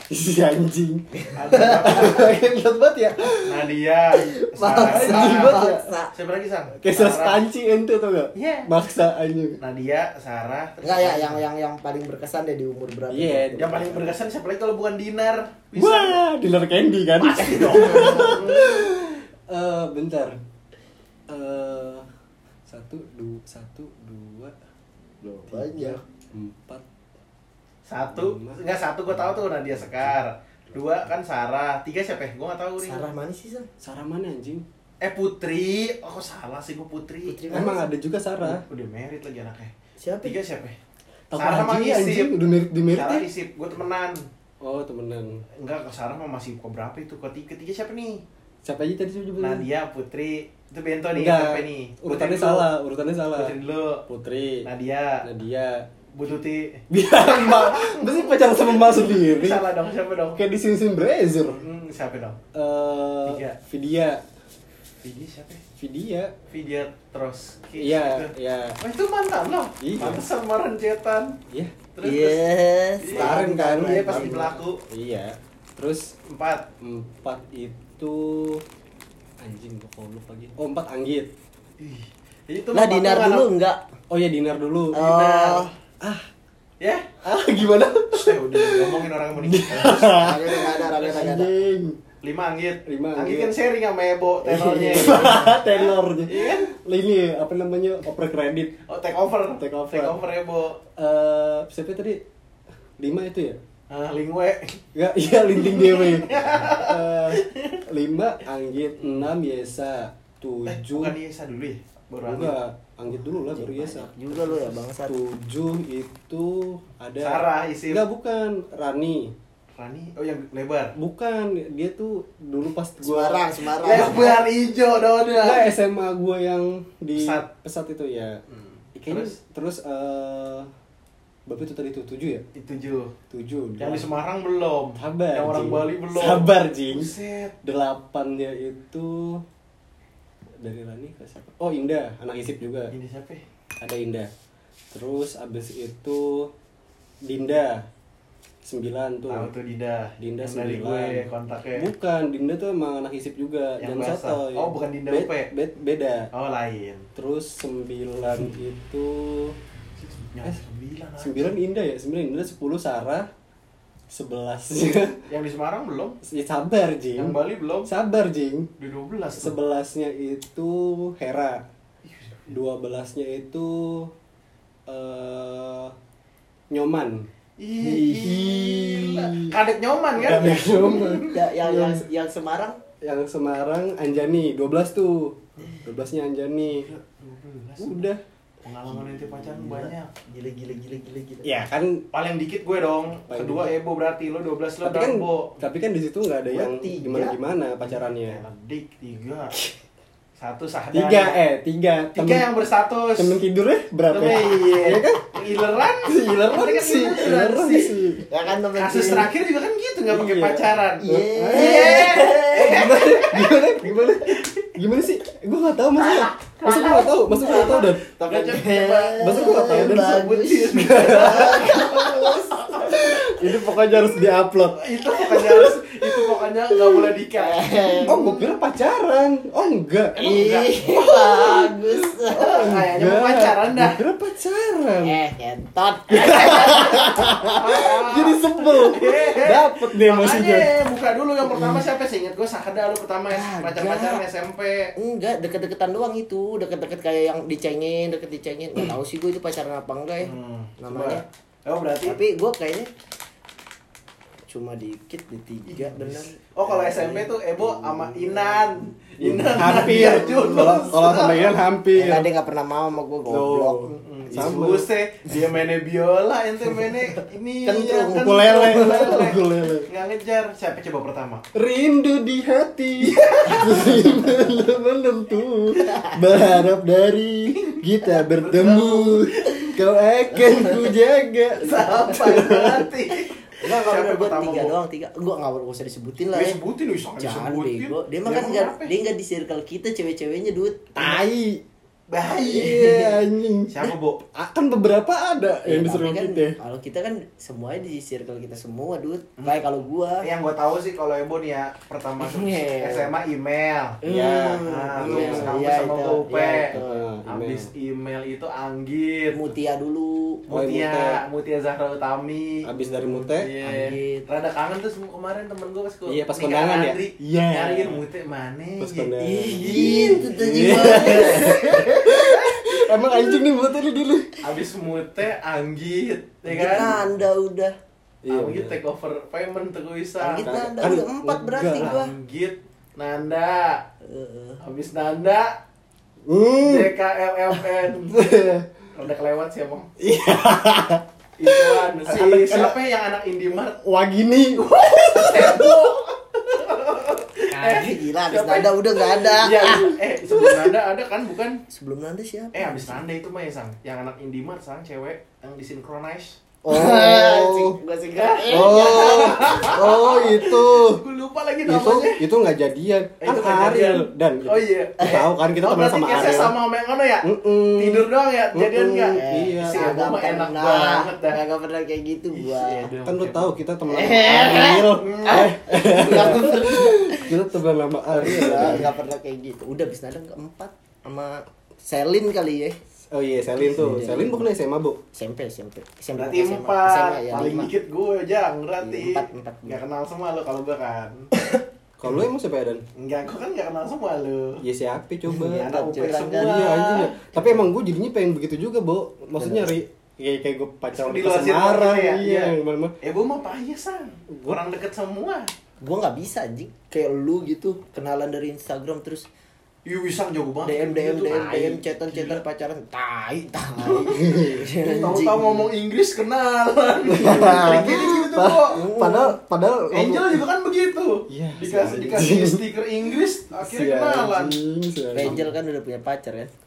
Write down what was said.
si anjing. Ada berapa? Kayak banget ya. Nadia Maksa, Anjing Sarah banget ya. maksa. Siapa lagi sang? Sarah, Kayak selas panci ente tuh enggak? Iya. Maksa anjing. Nadia, Sarah terus Enggak ya, siapa? yang yang yang paling berkesan deh di umur berapa? Iya, Yang paling berkesan siapa lagi kalau bukan Dinar? Wah, dealer candy kan. Pasti dong. Eh, bentar. Eh, satu, dua, satu, dua, Loh, tiga, Iya. banyak. empat. satu, enggak satu gue tahu tuh Nadia Sekar. Dua kan Sarah, tiga siapa ya? Gue gak tahu nih. Sarah mana sih, Sang? Sarah mana anjing? Eh Putri, oh kok salah sih gue Putri. Putri Emang ada juga Sarah. Udah merit lagi anaknya. Siapa? Tiga siapa? ya? Tahu Sarah mah anjing, anjing ngisip. udah merit di merit Sarah ya? isip, gue temenan. Oh, temenan. Enggak, ke Sarah mah masih ke berapa itu? Ketiga, ketiga siapa nih? Siapa aja tadi sebelumnya? Nadia, Putri. Itu Bento nih, Hmm. Enggak, SMP nih. Putri Urutannya dulu. salah, urutannya salah. Putri dulu. Putri, Nadia, Nadia. Bututi. Biar mbak, mesti pacaran sama mbak sendiri. Salah dong, siapa dong? Kayak di sini Brazier. Hmm, siapa dong? Eh, Tiga. Vidya, Ini siapa ya? Vidya. Vidya Trotsky Iya, gitu. iya. Wah itu mantan loh Iya. Pantesan kemarin cetan Iya. Yes, terus- Kemarin kan. Iya pas di pelaku Iya. Terus Empat empat itu anjing gua kalau lupa gitu. Oh, empat anggit. Ih, Itu Lah dinar mantan dulu anak- enggak? Oh ya dinner dulu. Oh. Dinar. Ah, Ya ah gimana? Terus deh, udah ngomongin orang yang mau nikah Rangga udah nggak ada, Rangga udah nggak ada. Anjing. Lima anggit Lima Anggit anggit. Iya. kan sharing sama Ebo tenornya Iya. Tenornya. Ini apa namanya? Oper kredit. Oh take over Take over. Take over ya, Ebo Eh, siapa tadi? Lima itu ya? Ah, Lingwe Ya, iya linting dewe. Eh, lima anggit, enam yesa, Eh tujuh. bukan Yesa dulu ya Baru anggit Enggak, anggit dulu lah baru yesa. Juga lu ya bangsa. Tujuh itu ada Iya. Sarah, Isim. Enggak bukan Rani. Rani Oh yang lebar Bukan, dia tuh dulu pas Semarang, gua Nah, Semarang. Lebar hijau Enggak, Doda SMA gua yang di Pesat. pesat itu ya. Hmm. Kayaknya Terus? terus eh Bapak itu tadi tuh tujuh ya? Tujuh Tujuh. Yang dua. di Semarang belum. Sabar. Yang orang Jing. Bali belum. Sabar, Jing. Buset. Delapannya itu dari Rani ke siapa? Oh, Indah, anak isip juga. Ini siapa? ya? Ada Indah. Terus abis itu Dinda. Sembilan tuh. Tahu tuh Dinda. Dinda Yang dari gue sembilan. kontaknya. Bukan, Dinda tuh emang anak isip juga. Yang Jangan basah. sotoy. Oh, bukan Dinda Be- UP. be- beda. Oh, lain. Terus sembilan itu Yang sembilan. ah. anjing. Eh, sembilan Indah ya, sembilan Indah, sepuluh Sarah, sebelas. Yang di Semarang belum? ya sabar jing. Yang Bali belum? Sabar jing. Di 12 tuh. Sebelasnya itu Hera. Dua belasnya itu eh Nyoman. Ih, gila. Kadet nyoman kan? Kadet Nyoman. Ya, yang, yang, yang Semarang Yang Semarang Anjani, 12 tuh. 12-nya Anjani. 12. Udah. Pengalaman inti pacaran banyak. gila gila gila gila gila. Ya kan Paling dikit gue dong. Paling Kedua Ebo berarti lo 12 lo tapi kan Darbo. tapi kan di situ nggak ada Gua yang tiga. gimana-gimana pacarannya. Dik tiga. Satu sahdari. Tiga eh tiga Tiga Temen- yang berstatus. temen ya? tidurnya berapa? Tapi, iya kan? Ileran. Ileran Tapi kan sih, ileran ileran sih. sih. Ya kan temen Kasus sih. terakhir juga kan gitu nggak pakai Iya. pacaran. Iya. gimana gimana gimana sih gue nggak tahu maksudnya maksud gue nggak tahu maksud gue nggak tahu dan Tapi Tapi coba Maksud Iya. gua apa ya, dan bagus. ini pokoknya harus diupload itu pokoknya harus itu pokoknya nggak boleh nikah. oh gue kira pacaran oh enggak Ih, bagus. Kayaknya mau Ah, ya, pacaran dah. Iya. Gua kira pacaran Eh, kentot. jadi sebel Iya. dapet deh maksudnya Makanya buka dulu yang pertama siapa sih? Ingat gue Sakda lu pertama ya, Kagak. pacar-pacaran SMP. Enggak, deket-deketan doang itu. Deket-deket kayak yang dicengin, deket dicengin. Nggak tahu sih gue itu pacaran apa enggak ya. Hmm, Namanya. coba. Oh berarti Tapi gue kayaknya cuma dikit di tiga bener. Iya. Oh kalau SMP tuh Ebo sama Inan. Inan Iya, hampir kalau Kalau kalau sama Ian hampir Ya, dia nggak pernah mau sama gue goblok. Loh. Sama. Sama teh dia mainnya biola, ente mainnya ini Kentrung, ya, ukulele. ukulele. Ukulele. Nggak ngejar. Siapa coba pertama? Rindu di hati menentu Berharap dari kita bertemu Kau akan ku jaga Sampai mati. Enggak, kalau Siapa menurut gue pertama, tiga Bo? doang, tiga. Gue nggak perlu usah disebutin lah Gue ya. sebutin, wih, sangat Jangan disebutin. bego. Dia mah kan Emang nggak, kenapa? dia nggak di circle kita cewek-ceweknya duit. Tai Bahaya. Iya anjing Siapa, Bo? Akan beberapa ada Iya, Ya, yang disuruh gitu tapi kan, kita Kalau kita kan semuanya di circle kita semua duit. Hmm. Kayak kalau gue. Yang gue tahu sih kalau Ebo nih ya pertama tuh Email. SMA email. Iya. Nah, lu Email. kamu Iya, Iya, sama itu. gue UP. Iya, itu. Nah, Abis email. email itu Anggit. Mutia dulu. Oh, Mutia, Mutia Zahra Utami. Abis dari Mute, Iya. Anggit. Rada kangen tuh sem- kemarin temen gue pas gua Iya, pas nikahan kondangan ya? Andri. Iya. Nyariin Mute mana? Pas ya? kondangan. Ih, Gitu tuh Iya. gimana? Emang anjing nih buat lu dulu Abis Mute Anggit, ya Anggit kan? nanda udah. Iya, Anggit take over payment tuh Isa. Anggit nanda Kagak. Kan udah empat enggak berarti lah. gue. Anggit, Nanda. Eh, Abis Nanda, Hmm. DKLMN. Rada kelewat sih emang. Ituan si Iya. Anak- siapa yang anak Indimart? Wagini Anjir gila, abis nanda udah nggak ada. Ah, Iya, eh sebelum Nanda ada kan bukan? Sebelum nanda siapa? Eh abis Nanda itu mah ya sang, yang anak Indimart sang cewek yang disinkronize. Oh Gue sih nggak- Oh Oh itu Gue lupa lagi itu namanya. itu nggak jadian Eh, kan itu nggak Ariel jadian. dan Oh iya. tahu kan kita oh, teman berarti sama case-nya Ariel sama sama yang ono ya? Mm-mm. Tidur doang ya, jadian Mm-mm. enggak? Iya. Si Ebo Kagak mah enak pernah. banget dah. Iya, Kagak pernah kayak gitu gua. kan lu tahu kita teman sama Eh. Ariel eh ya. Iya, Nggak pernah. kita teman sama ya. Ariel Nggak- nggak pernah kayak gitu. Udah abis nanda keempat sama Selin kali ya. oh iya Selin tuh Selin bukan SMA bu SMP, SMP. SMP Berarti SMA, empat, SMA, ya, paling lima. dikit gue jang berarti. Empat, empat. Gak kenal semua lo kalau gue kan. Iya. kalau lu emang siapa ya dan Enggak, gue kan gak kenal semua lo. ya siapa coba Ya, anak UP Curan semua. kan. iya anjing ya tapi emang gue jadinya pengen begitu juga bu maksudnya nyari kayak kayak gue pacaran Di di luar circle Semarang gitu ya? Iya. iya yang mana Ebo mah payah sang, orang deket semua. Gua nggak bisa anjing kayak lu gitu kenalan dari Instagram terus Iya, sang jago DM DM banget. Gitu, DM tai. DM chatan chatan pacaran tai tai. Tahu-tahu Anjing. ngomong Inggris kenalan. Kayak gitu tuh, Bo. padahal padahal Angel juga kan begitu. Iya, dikasih si dikasih anjing. stiker Inggris Si akhirnya kenalan. Iya, anjing, si anjing. Angel kan udah punya pacar kan.